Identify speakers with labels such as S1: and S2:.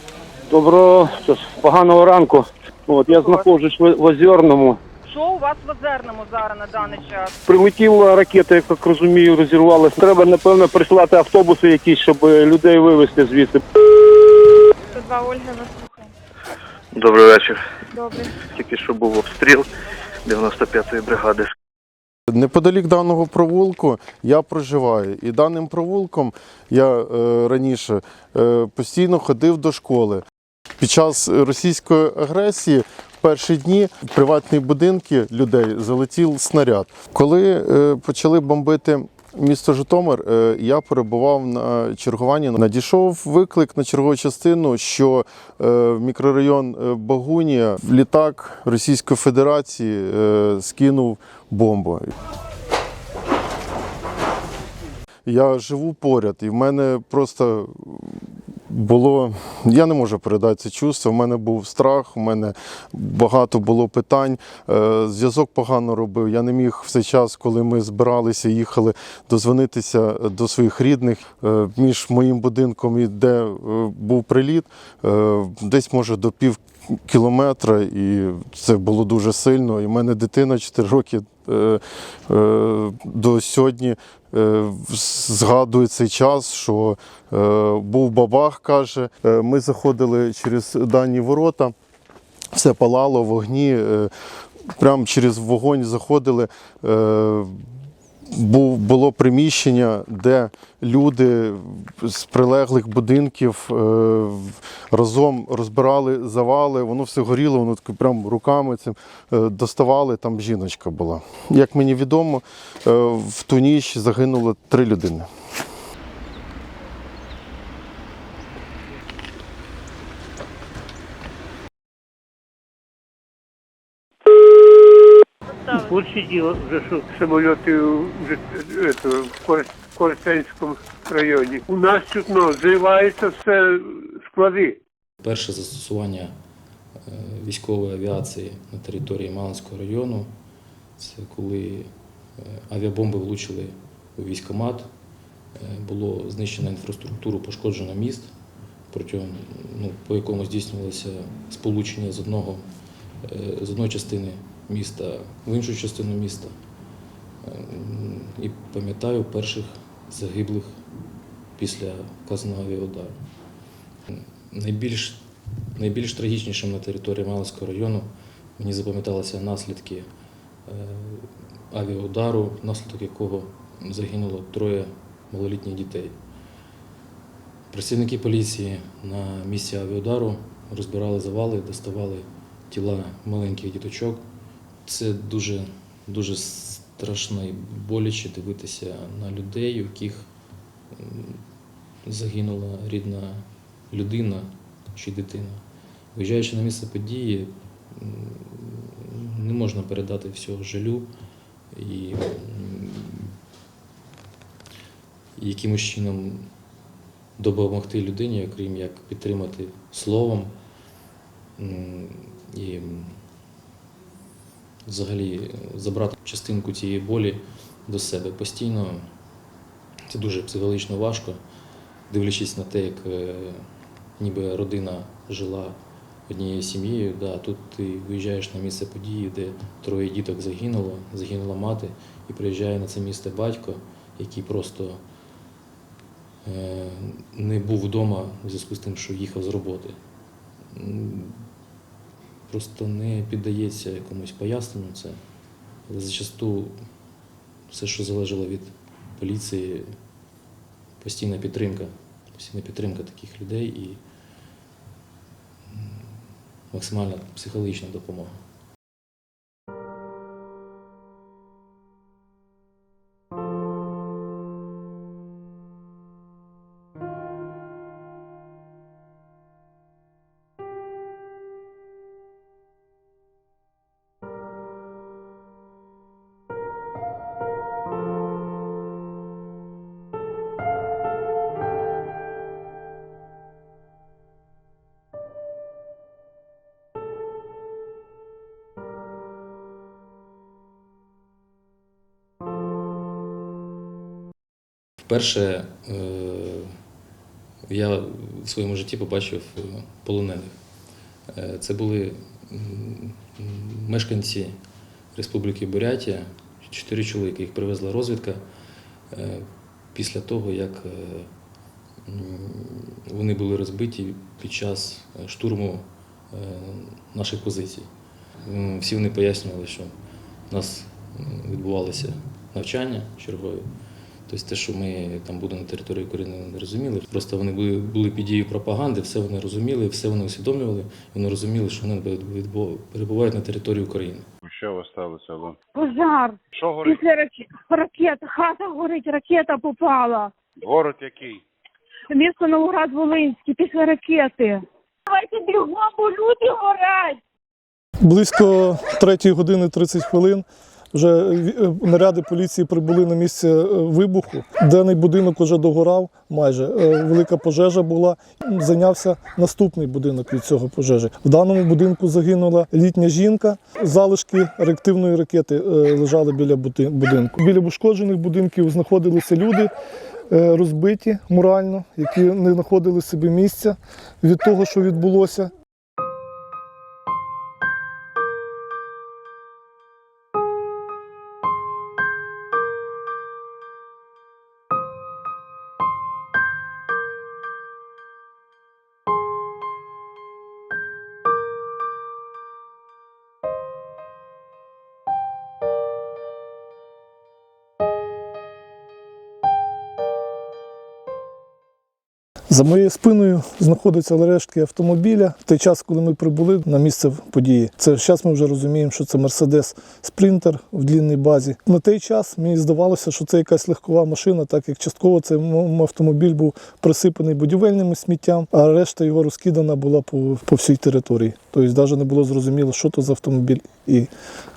S1: Доброго щось, поганого ранку. От я знаходжусь в, в Озерному.
S2: Що у вас в Озерному зараз на даний час?
S1: Прилетіла ракета, як так розумію, розірвалася. Треба, напевно, прислати автобуси якісь, щоб е, людей вивезти звідси.
S2: 102 Ольга, вас слухає.
S3: Добрий вечір.
S2: Добре.
S3: Тільки що був обстріл 95-ї бригади.
S4: Неподалік даного провулку я проживаю, і даним провулком я е, раніше е, постійно ходив до школи. Під час російської агресії в перші дні приватні будинки людей залетів снаряд. Коли е, почали бомбити місто Житомир, е, я перебував на чергуванні. Надійшов виклик на чергову частину, що е, в мікрорайон е, Багунія літак Російської Федерації скинув бомбу. Я живу поряд, і в мене просто було. Я не можу передати це чувство. У мене був страх, у мене багато було питань. Е, Зв'язок погано робив. Я не міг в цей час, коли ми збиралися, їхали дозвонитися до своїх рідних. Е, Між моїм будинком і де е, був приліт, е, десь може до пів кілометра, і це було дуже сильно. І в мене дитина 4 роки е, е, до сьогодні е, згадує цей час, що е, був бабах, каже. Е, Ми заходили через дані ворота, все палало, вогні. е, Прямо через вогонь заходили. е, було приміщення, де люди з прилеглих будинків е, разом розбирали завали, воно все горіло, воно таке прям руками цим е, доставали. Там жіночка була. Як мені відомо, е, в ту ніч загинуло три людини.
S5: Посиділо вже що самоліти это, в Кор- Коростенському районі. У нас тут ну, зривається все склади.
S6: Перше застосування е, військової авіації на території Малинського району це коли е, авіабомби влучили у військомат, е, було знищено інфраструктуру, пошкоджено міст, протягом, ну, по якому здійснювалося сполучення з, одного, е, з одної частини міста в іншу частину міста. Е, І пам'ятаю перших загиблих після вказаного авіаудару. Найбільш, найбільш трагічнішим на території Малинського району мені запам'яталися наслідки е, авіаудару, внаслідок якого загинуло троє малолітніх дітей. Працівники поліції на місці авіаудару розбирали завали, доставали тіла маленьких діточок. Це дуже, дуже страшно і боляче дивитися на людей, у яких загинула рідна людина чи дитина. Виїжджаючи на місце події, не можна передати всього жалю і якимось чином допомогти людині, окрім як підтримати словом і взагалі забрати частинку цієї болі до себе постійно. Це дуже психологічно важко, дивлячись на те, як е, ніби родина жила однією сім'єю. Да, тут ти виїжджаєш на місце події, де троє діток загинуло, загинула мати, і приїжджає на це місце батько, який просто е, не був вдома в зв'язку з тим, що їхав з роботи. Просто не піддається якомусь поясненню це. Але зачасту все, що залежало від поліції, постійна підтримка, постійна підтримка таких людей і максимальна психологічна допомога. Вперше е, я в своєму житті побачив е, полонених. Е, Це були мешканці Республіки Бурятія, чотири чоловіки. Їх привезла розвідка після того, як вони були розбиті під час штурму наших позицій. Всі вони пояснювали, що у нас м, відбувалося навчання чергові. Тобто те, що ми там будемо на території України, не розуміли. Просто вони були, були під дією пропаганди, все вони розуміли, все вони усвідомлювали, і вони розуміли, що вони перебувають на території України.
S7: Що у вас сталося? Алло?
S8: Пожар.
S7: Що горить?
S8: Після ракет, ракет, хата горить, ракета попала.
S7: Город який?
S8: Місто Новоград Волинський після ракети. Давайте бігом, бо люди горять.
S9: Близько 3 години 30 хвилин вже е, наряди поліції прибули на місце е, вибуху. Даний будинок вже догорав майже. Е, Велика пожежа була. Зайнявся наступний будинок від цього пожежі. В даному будинку загинула літня жінка. Залишки реактивної ракети е, лежали біля будинку. Біля ушкоджених будинків знаходилися люди. е, Розбиті морально, які не знаходили собі місця від того, що відбулося. За моєю спиною знаходяться рештки автомобіля. В той час, коли ми прибули на місце події, це зараз ми вже розуміємо, що це Мерседес Спринтер в длінній базі. На той час мені здавалося, що це якась легкова машина, так як частково цей автомобіль був присипаний будівельним сміттям, а решта його розкидана була по, по всій території. Тобто навіть не було зрозуміло, що то за автомобіль і